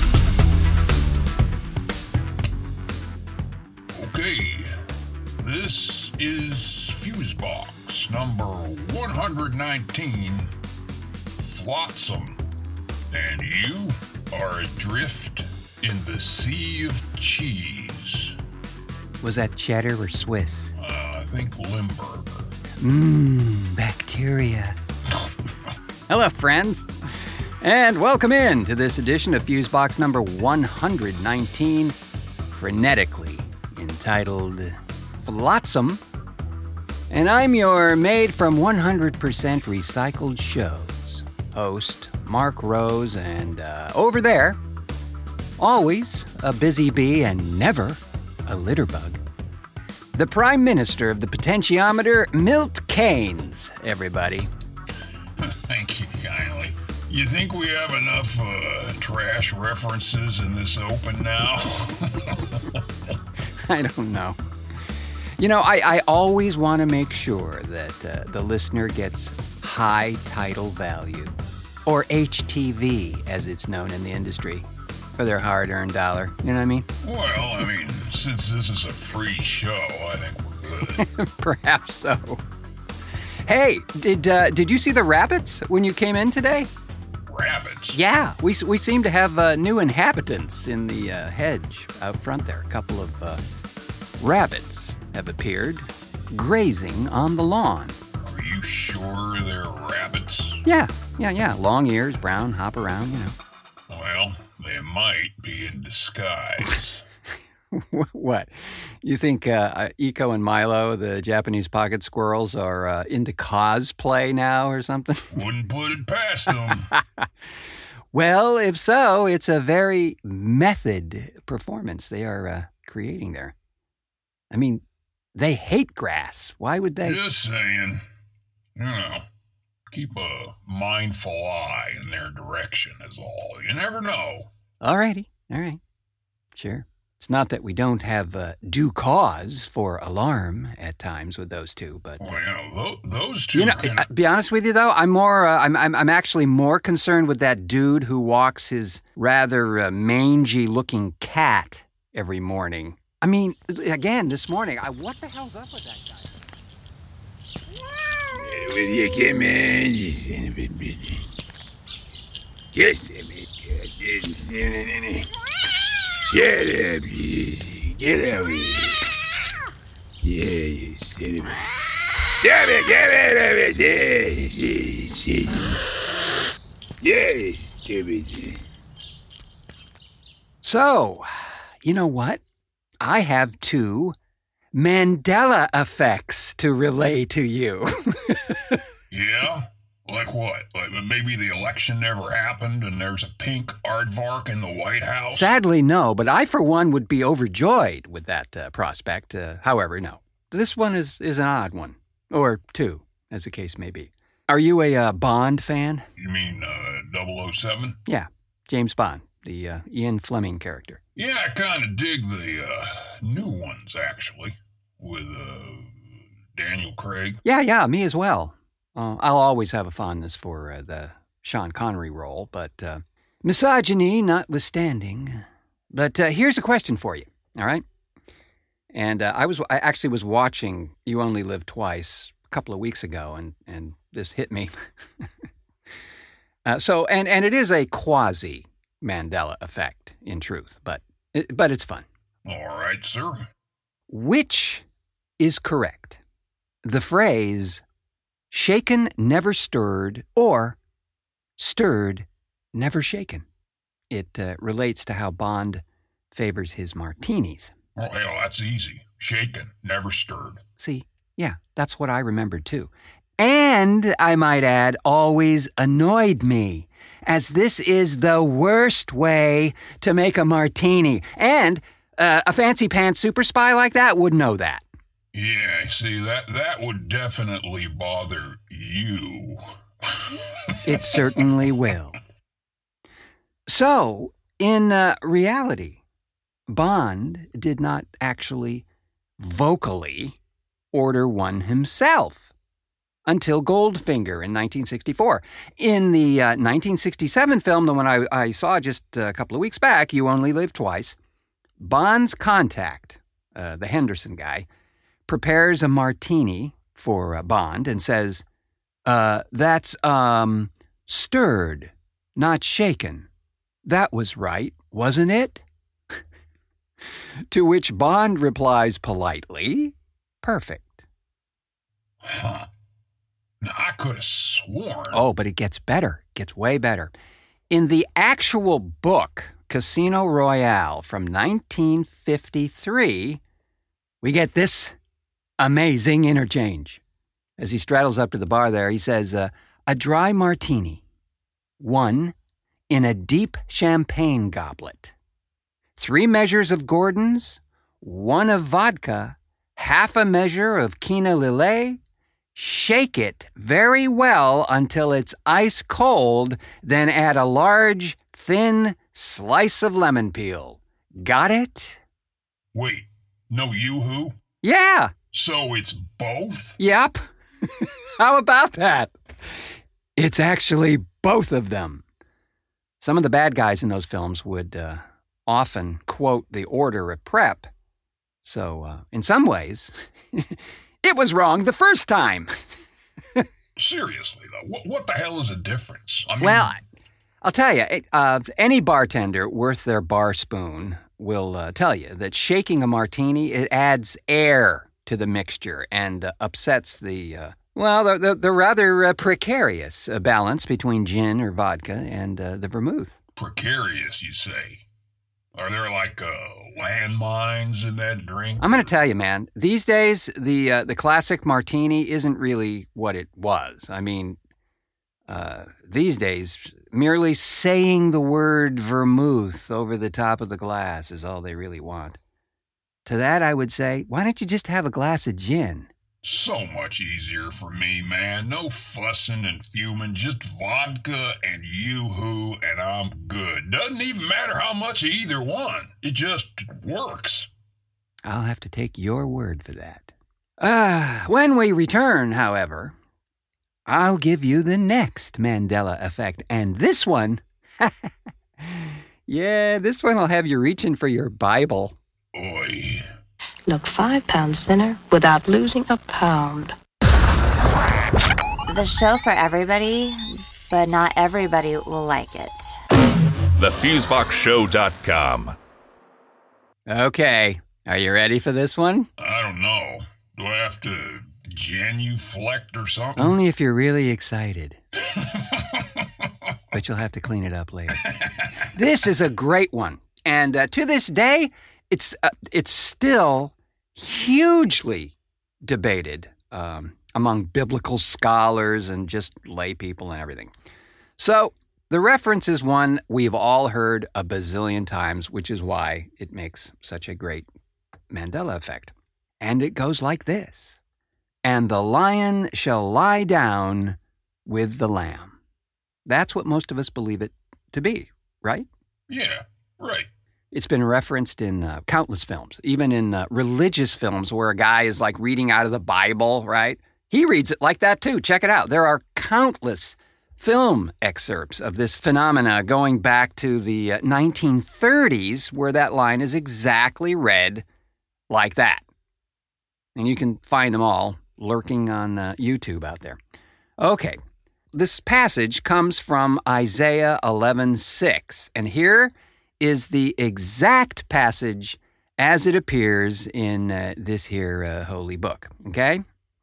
19, Flotsam, and you are adrift in the sea of cheese. Was that cheddar or Swiss? Uh, I think Limburger. Mmm, bacteria. Hello, friends, and welcome in to this edition of Fusebox number 119, frenetically entitled Flotsam. And I'm your made from 100% recycled shows host, Marc Rose, and uh, over there, always a busy bee and never a litter bug. The Prime Minister of the Potentiometer, Milt Kanes, everybody. Thank you kindly. You think we have enough uh, trash references in this open now? I don't know. You know, I, I always want to make sure that uh, the listener gets high title value, or HTV as it's known in the industry, for their hard earned dollar. You know what I mean? well, I mean, since this is a free show, I think we're good. Perhaps so. Hey, did uh, did you see the rabbits when you came in today? Rabbits? Yeah, we, we seem to have uh, new inhabitants in the uh, hedge out front there. A couple of uh, rabbits have appeared, grazing on the lawn. Are you sure they're rabbits? Yeah, yeah, yeah. Long ears, brown, hop around, you know. Well, they might be in disguise. what? You think uh, uh, Eco and Milo, the Japanese pocket squirrels, are uh, into cosplay now or something? Wouldn't put it past them. well, if so, it's a very method performance they are uh, creating there. I mean, they hate grass. Why would they? Just saying. You know, keep a mindful eye in their direction, is all. You never know. All righty. All right. Sure. It's not that we don't have uh, due cause for alarm at times with those two, but Well, you know, tho- those two. you know, kinda- uh, be honest with you though, I'm more, uh, I'm, I'm, I'm actually more concerned with that dude who walks his rather uh, mangy-looking cat every morning. I mean, again, this morning, I, what the hell's up with that guy? Yes, up. Get out. Yeah, you. Stop it! Get out of it! Yeah, yeah. Yeah, stupid. So, you know what? I have two Mandela effects to relay to you. yeah? Like what? Like maybe the election never happened and there's a pink aardvark in the White House? Sadly, no, but I, for one, would be overjoyed with that uh, prospect. Uh, however, no. This one is, is an odd one, or two, as the case may be. Are you a uh, Bond fan? you mean uh, 007? Yeah, James Bond, the uh, Ian Fleming character. Yeah, I kind of dig the uh, new ones, actually, with uh, Daniel Craig. Yeah, yeah, me as well. Uh, I'll always have a fondness for uh, the Sean Connery role, but uh, misogyny notwithstanding. But uh, here's a question for you, all right? And uh, I was I actually was watching You Only Live Twice a couple of weeks ago, and and this hit me. uh, so and and it is a quasi Mandela effect in truth, but but it's fun. All right, sir. Which is correct? The phrase shaken, never stirred, or stirred, never shaken. It uh, relates to how Bond favors his martinis. Oh, hell, that's easy. Shaken, never stirred. See, yeah, that's what I remembered too. And I might add, always annoyed me, as this is the worst way to make a martini. And uh, a fancy pants super spy like that would know that. Yeah, see, that, that would definitely bother you. It certainly will. So, in uh, reality, Bond did not actually vocally order one himself until Goldfinger in 1964. In the uh, 1967 film, the one I, I saw just a couple of weeks back, You Only Live Twice, Bond's contact, uh, the Henderson guy, prepares a martini for uh, Bond and says, Uh, that's, um, stirred, not shaken. That was right, wasn't it? to which Bond replies politely, Perfect. Huh. Now, I could have sworn. Oh, but it gets better, gets way better. In the actual book, Casino Royale from 1953, we get this amazing interchange. As he straddles up to the bar there, he says, uh, A dry martini, one in a deep champagne goblet, three measures of Gordon's, one of vodka, half a measure of Kina Lillet, Shake it very well until it's ice cold, then add a large, thin slice of lemon peel. Got it? Wait, no Yoo-hoo? Yeah. So it's both? Yep. How about that? It's actually both of them. Some of the bad guys in those films would uh, often quote the order of prep. So, uh, in some ways, it was wrong the first time. Seriously, though, what, what the hell is the difference? I mean, Well, I'll tell you, uh, any bartender worth their bar spoon will uh, tell you that shaking a martini it adds air to the mixture and uh, upsets the uh, well, the, the, the rather uh, precarious uh, balance between gin or vodka and uh, the vermouth. precarious, you say? Are there like uh, landmines in that drink? I'm going to tell you, man. These days, the uh, the classic martini isn't really what it was. I mean, uh, these days, merely saying the word vermouth over the top of the glass is all they really want. To that, I would say, why don't you just have a glass of gin? So much easier for me, man. No fussing and fuming, just vodka and yoo-hoo, and I'm good. Doesn't even matter how much of either one. It just works. I'll have to take your word for that. Ah, when we return, however, I'll give you the next Mandela effect. And this one, yeah, this one will have you reaching for your Bible. Oi. Look five pounds thinner without losing a pound. The show for everybody, but not everybody will like it. TheFuseboxShow.com. Okay, are you ready for this one? I don't know. Do I have to genuflect or something? Only if you're really excited. but you'll have to clean it up later. This is a great one. And uh, to this day, it's, uh, it's still hugely debated um, among biblical scholars and just lay people and everything. So, the reference is one we've all heard a bazillion times, which is why it makes such a great Mandela effect. And it goes like this And the lion shall lie down with the lamb. That's what most of us believe it to be, right? Yeah, right. It's been referenced in uh, countless films, even in uh, religious films where a guy is like reading out of the Bible, right? He reads it like that too. Check it out. There are countless film excerpts of this phenomena going back to the uh, 1930s where that line is exactly read like that. And you can find them all lurking on uh, YouTube out there. Okay. This passage comes from Isaiah 11:6, and here is the exact passage as it appears in uh, this here uh, holy book. Okay?